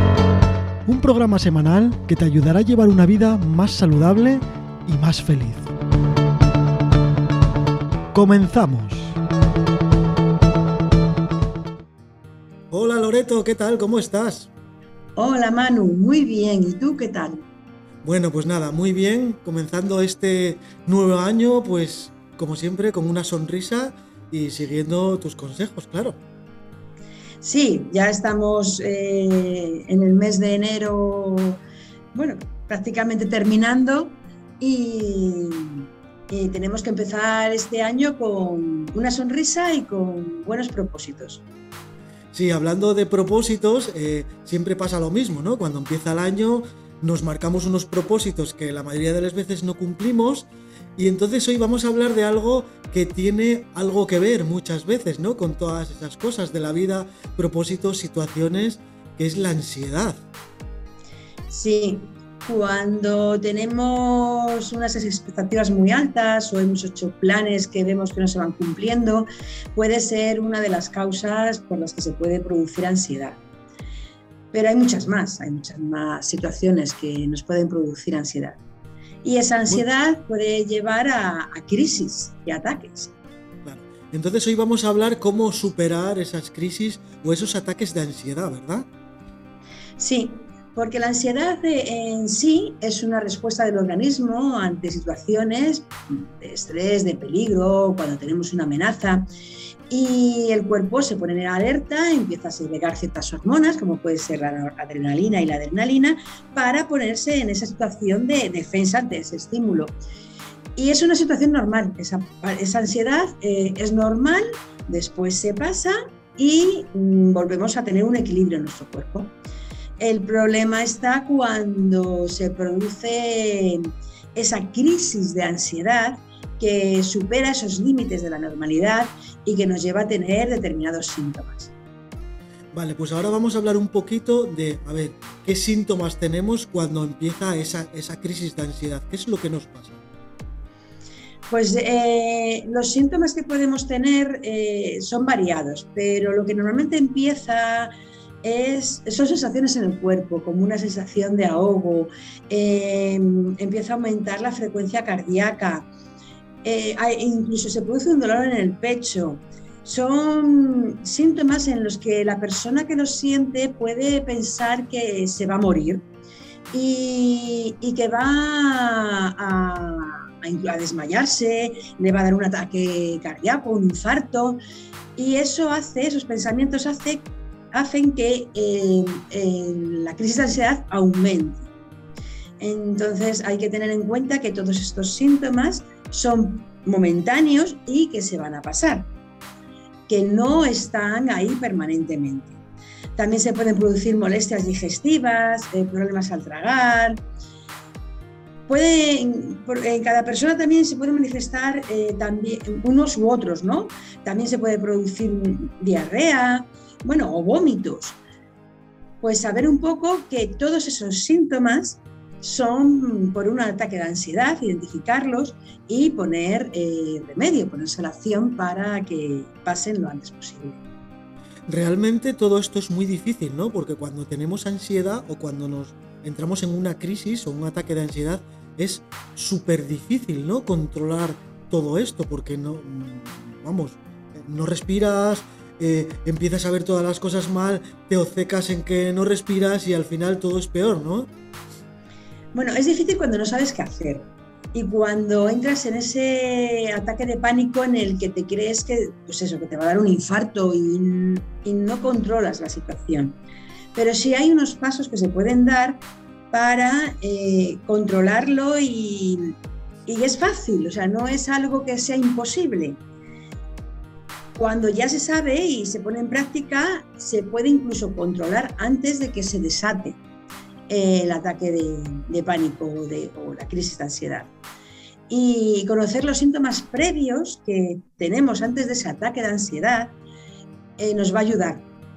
Un programa semanal que te ayudará a llevar una vida más saludable y más feliz. Comenzamos. Hola Loreto, ¿qué tal? ¿Cómo estás? Hola Manu, muy bien. ¿Y tú qué tal? Bueno, pues nada, muy bien. Comenzando este nuevo año, pues como siempre, con una sonrisa y siguiendo tus consejos, claro. Sí, ya estamos eh, en el mes de enero, bueno, prácticamente terminando y, tenemos que empezar este año con una sonrisa y con buenos propósitos. Sí, hablando de propósitos, eh, siempre pasa lo mismo, ¿no? Cuando empieza el año nos marcamos unos propósitos que la mayoría de las veces no cumplimos y entonces hoy vamos a hablar de algo que tiene algo que ver muchas veces, ¿no? Con todas esas cosas de la vida, propósitos, situaciones, que es la ansiedad. Sí, cuando tenemos unas expectativas muy altas o hemos hecho planes que vemos que no se van cumpliendo, puede ser una de las causas por las que se puede producir ansiedad. Pero hay muchas más, hay muchas más situaciones que nos pueden producir ansiedad. Y esa ansiedad puede llevar a, crisis y ataques. Entonces hoy vamos a hablar cómo superar esas crisis o esos ataques de ansiedad, ¿verdad? Sí, porque la ansiedad en sí es una respuesta del organismo ante situaciones de estrés, de peligro, cuando tenemos una amenaza y el cuerpo se pone en alerta, empieza a segregar ciertas hormonas, como puede ser la adrenalina y la adrenalina, para ponerse en esa situación de defensa ante ese estímulo. Y es una situación normal, esa, ansiedad eh, es normal, después se pasa y mm, volvemos a tener un equilibrio en nuestro cuerpo. El problema está cuando se produce esa crisis de ansiedad que supera esos límites de la normalidad y que nos lleva a tener determinados síntomas. Vale, pues ahora vamos a hablar un poquito de, a ver, qué síntomas tenemos cuando empieza esa, esa crisis de ansiedad. ¿Qué es lo que nos pasa? Pues eh, los síntomas que podemos tener eh, son variados, pero lo que normalmente empieza es, son sensaciones en el cuerpo, como una sensación de ahogo, eh, empieza a aumentar la frecuencia cardíaca, eh, incluso se produce un dolor en el pecho. Son síntomas en los que la persona que los siente puede pensar que se va a morir y, que va a, desmayarse, le va a dar un ataque cardíaco, un infarto. Y eso hace, esos pensamientos hace, hacen que eh, la crisis de ansiedad aumente. Entonces hay que tener en cuenta que todos estos síntomas son momentáneos y que se van a pasar, que no están ahí permanentemente. También se pueden producir molestias digestivas, eh, problemas al tragar. en cada persona también se puede manifestar eh, también, unos u otros, ¿no? También se puede producir diarrea, bueno, o vómitos. Pues saber un poco que todos esos síntomas son por un ataque de ansiedad, identificarlos y poner eh, remedio, ponerse la acción para que pasen lo antes posible. Realmente todo esto es muy difícil, ¿no? Porque cuando tenemos ansiedad o cuando nos entramos en una crisis o un ataque de ansiedad, es súper difícil, ¿no? Controlar todo esto, porque no, vamos, no respiras, eh, empiezas a ver todas las cosas mal, te ocecas en que no respiras y al final todo es peor, ¿no? Bueno, es difícil cuando no sabes qué hacer y cuando entras en ese ataque de pánico en el que te crees que, pues eso, que te va a dar un infarto y, no controlas la situación. Pero sí hay unos pasos que se pueden dar para eh, controlarlo y, y es fácil, o sea, no es algo que sea imposible. Cuando ya se sabe y se pone en práctica, se puede incluso controlar antes de que se desate el ataque de, pánico o, de, la crisis de ansiedad. Y conocer los síntomas previos que tenemos antes de ese ataque de ansiedad eh, nos va a ayudar